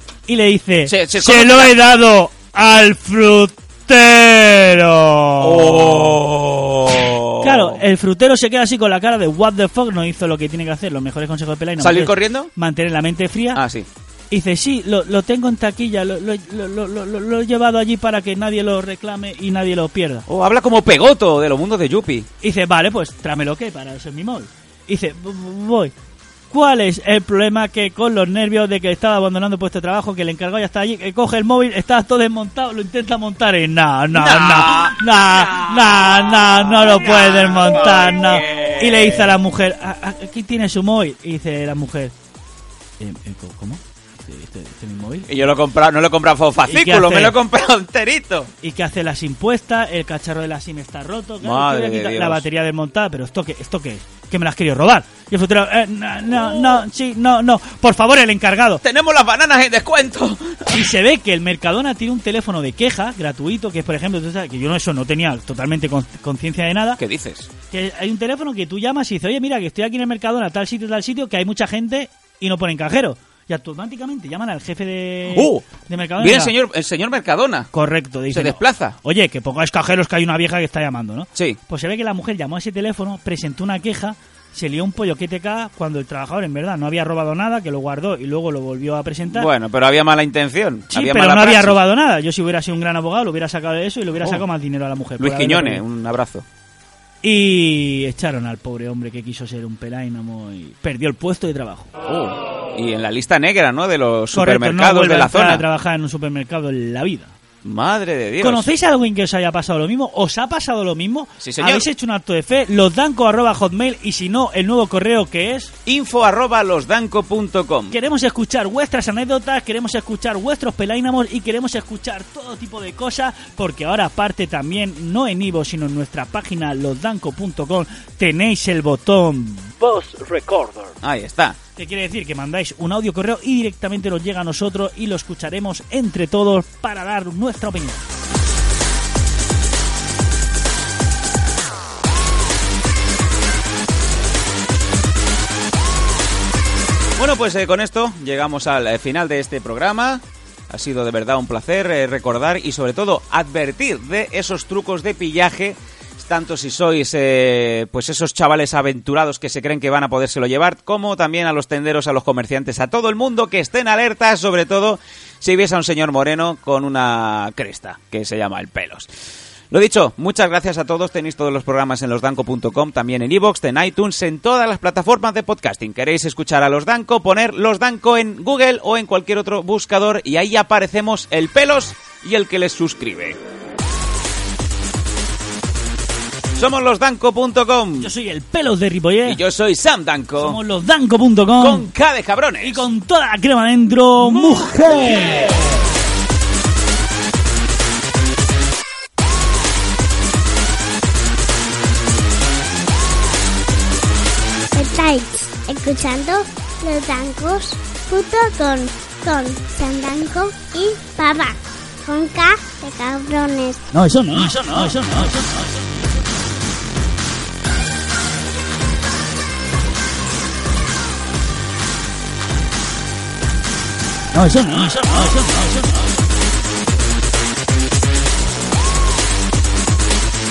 y le dice, se, se- ¿cómo te lo la- he dado al frutero. Oh. Claro, el frutero se queda así con la cara de what the fuck, no hizo lo que tiene que hacer, los mejores consejos de Pelay. no ¿Salir mantener- corriendo? Mantener la mente fría. Ah, sí. Y dice, sí, lo, lo tengo en taquilla, lo, lo- lo- lo- lo- lo- lo he llevado allí para que nadie lo reclame y nadie lo pierda. Oh, habla como Pegoto de los mundos de Yuppie. Y dice, vale, pues trámelo que para eso es mi móvil. Y dice, "V- v- voy. ¿Cuál es el problema que con los nervios de que estaba abandonando el puesto de trabajo, que el encargado ya está allí, que coge el móvil, está todo desmontado, lo intenta montar y no, no, no, no, no, no, no lo puedes desmontar, no. Y le dice a la mujer, "A- a- aquí tiene su móvil. Y dice la mujer, "Eh, eh, ¿cómo? Este- este- este es mi móvil? Y yo lo he comprado, no lo he comprado por ¿Y qué fascículo, hace? me lo he comprado enterito. y que hace las impuestas, el cacharro de la SIM está roto, claro, Madre quiere de quitar Dios. la batería desmontada, pero esto qué, esto qué es, que me las querido robar. Y el frutero, eh, no, no, no, sí, no, no, por favor, el encargado. Tenemos las bananas en descuento. Y se ve que el Mercadona tiene un teléfono de queja gratuito, que es por ejemplo, tú sabes que yo no eso no tenía totalmente con- conciencia de nada, ¿Qué dices? que hay un teléfono que tú llamas y dices, oye, mira, que estoy aquí en el Mercadona, tal sitio, tal sitio, que hay mucha gente y no ponen cajero. Y automáticamente llaman al jefe de, ¡Uh! Eh, de Mercadona. y Viene el diga, señor, el señor Mercadona. Correcto, dice. Se desplaza. Oye, que pongáis cajeros que hay una vieja que está llamando, ¿no? Sí. Pues se ve que la mujer llamó a ese teléfono, presentó una queja, se lió un pollo que te caga cuando el trabajador en verdad no había robado nada, que lo guardó y luego lo volvió a presentar. Bueno, pero había mala intención. sí, había pero no mala había praxis. robado nada. Yo si hubiera sido un gran abogado lo hubiera sacado de eso y le hubiera Oh. sacado más dinero a la mujer. Luis por haberlo Quiñones, perdido. un abrazo. Y echaron al pobre hombre que quiso ser un peláinamo y perdió el puesto de trabajo. ¡Uh! Y en la lista negra, ¿no? De los Correcto, no supermercados de vuelve a la entrar a zona. trabajar en un supermercado en la vida. Madre de Dios. ¿Conocéis a alguien que os haya pasado lo mismo? ¿Os ha pasado lo mismo? Sí, señor. ¿Habéis hecho un acto de fe? Losdanco arroba hotmail y si no, el nuevo correo que es... Info arroba losdanco.com. Queremos escuchar vuestras anécdotas, queremos escuchar vuestros peláinamos y queremos escuchar todo tipo de cosas porque ahora aparte también, no en Ivo, sino en nuestra página losdanco.com, tenéis el botón Boss Recorder. Ahí está. que quiere decir que mandáis un audio correo y directamente nos llega a nosotros y lo escucharemos entre todos para dar nuestra opinión. Bueno, pues eh, con esto llegamos al eh, final de este programa. Ha sido de verdad un placer eh, recordar y sobre todo advertir de esos trucos de pillaje, tanto si sois eh, pues esos chavales aventurados que se creen que van a podérselo llevar, como también a los tenderos, a los comerciantes, a todo el mundo que estén alertas, sobre todo si vies a un señor moreno con una cresta que se llama el pelos. Lo dicho, muchas gracias a todos. Tenéis todos los programas en losdanco.com, también en iVoox, en iTunes, en todas las plataformas de podcasting. ¿Queréis escuchar a Los Danco? Poner Los Danco en Google o en cualquier otro buscador y ahí aparecemos el pelos y el que les suscribe. Somos losdanco.com Yo soy el pelos de Ripollet. y yo soy Sam Danco Somos losdanco.com. con K de cabrones. Y con toda la crema dentro, mujer. Estáis escuchando los dancos puto con, con Sandanco y Papá, con K de cabrones. No, eso no, eso no, eso no, eso no. No, eso no, eso no, eso no, eso no.